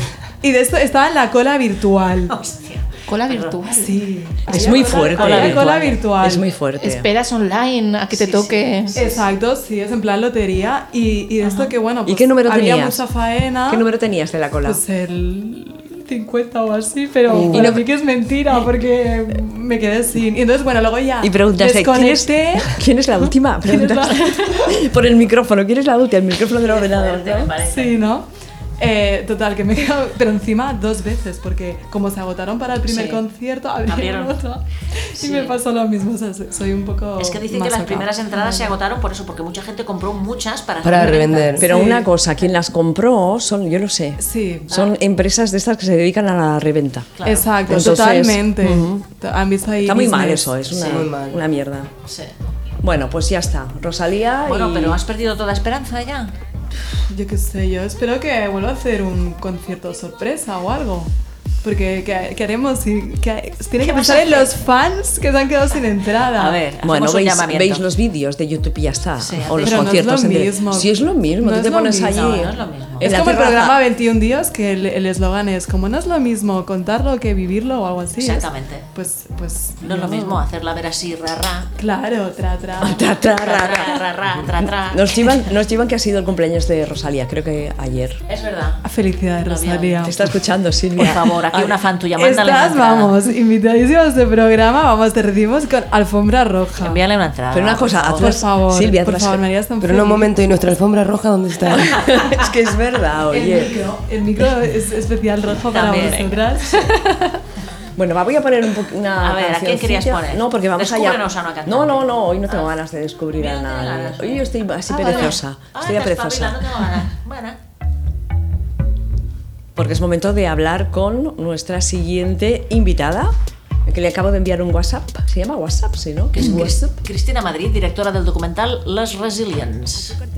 Y de esto estaba en la cola virtual. Hostia. Cola virtual. Sí. Es muy fuerte. Cola, cola, virtual. Es muy fuerte. Esperas online a que te toque. Exacto, sí, es en plan lotería. Y, y de esto que bueno, ¿Y pues qué número había tenías? mucha faena. ¿Qué número tenías de la cola? Pues el 50 o así, pero para no- mí que es mentira porque me quedé sin. Y entonces, bueno, luego ya y eh, preguntaste, ¿quién es, desconecté. quién es la última? ¿Quién es la- Preguntaste por el micrófono, ¿quién es la última? El micrófono del ordenador. Fuerte, me ¿no? parece. Sí, ¿no? Eh, total, que me he quedado, pero encima dos veces, porque como se agotaron para el primer Sí. concierto, abrieron, Abrieron. otro. Sí. Y me pasó lo mismo, o sea, soy un poco. Es que dicen que las masoca. primeras entradas se agotaron por eso, porque mucha gente compró muchas para, Para hacer reventa. revender. Pero Sí. una cosa, quien las compró son, yo lo sé, Sí. son empresas de estas que se dedican a la reventa. Claro. Exacto, Entonces, totalmente. To- Han visto ahí. Está muy business. mal eso, es una, Sí. Muy mal. una mierda. Sí. Bueno, pues ya está. Rosalía Bueno, y... pero has perdido toda esperanza ya. Yo qué sé, yo espero que vuelva a hacer un concierto sorpresa o algo. Porque, ¿qué, qué haremos? Y, qué- tiene que vas pensar a en hacer? los fans que se han quedado sin entrada. A ver, Bueno, hacemos un veis, llamamiento. veis los vídeos de YouTube y ya está. Sí, o los pero no es conciertos. lo en directo. mismo. Sí, es lo mismo. No Tú es te lo pones mismo. allí. No, no es lo mismo. en es la como el terraza. programa 21 días que el el eslogan es como no es lo mismo contarlo que vivirlo o algo así. es- Exactamente. Pues, pues. No es lo yo- mismo hacerla ver así, ra, ra, Claro, tra, tra. Tra, tra, ra, ra, ra, ra. ra, ra, tra, tra. Nos llevan, nos llevan que ha sido el cumpleaños de Rosalía, creo que ayer. Es verdad. Felicidades, Lo había Rosalía. Te está escuchando, Silvia. Por favor, aquí una fan tuya, mándale una Estás, entrada. vamos, invitadísimas a este programa. Vamos, te recibimos con alfombra roja. Envíale una entrada. Pero una por cosa, favor. hazlo- Por favor, Silvia, por hazlas- favor, María, están Pero no, un momento, ¿y nuestra alfombra roja dónde está? es que es verdad, El oye. micro, el micro es especial rojo También, para venga. vosotras. Bueno, va, voy a poner un po- una A ver, ¿a quién cancioncilla. querías poner? No, porque vamos allá. Descúbrenos a una cantante. no, no, no, hoy no tengo ganas de descubrir a Mira, no tengo nadie. ganas. Hoy yo estoy así Ah, vale. perezosa. Ah, Estoy te aperezosa. espabila, no tengo ganas. Bueno. Porque es momento de hablar con nuestra siguiente invitada, que le acabo de enviar un WhatsApp. ¿Se llama WhatsApp, sí, no? ¿Qué es WhatsApp? Cristina Madrid, directora del documental Les Resilients.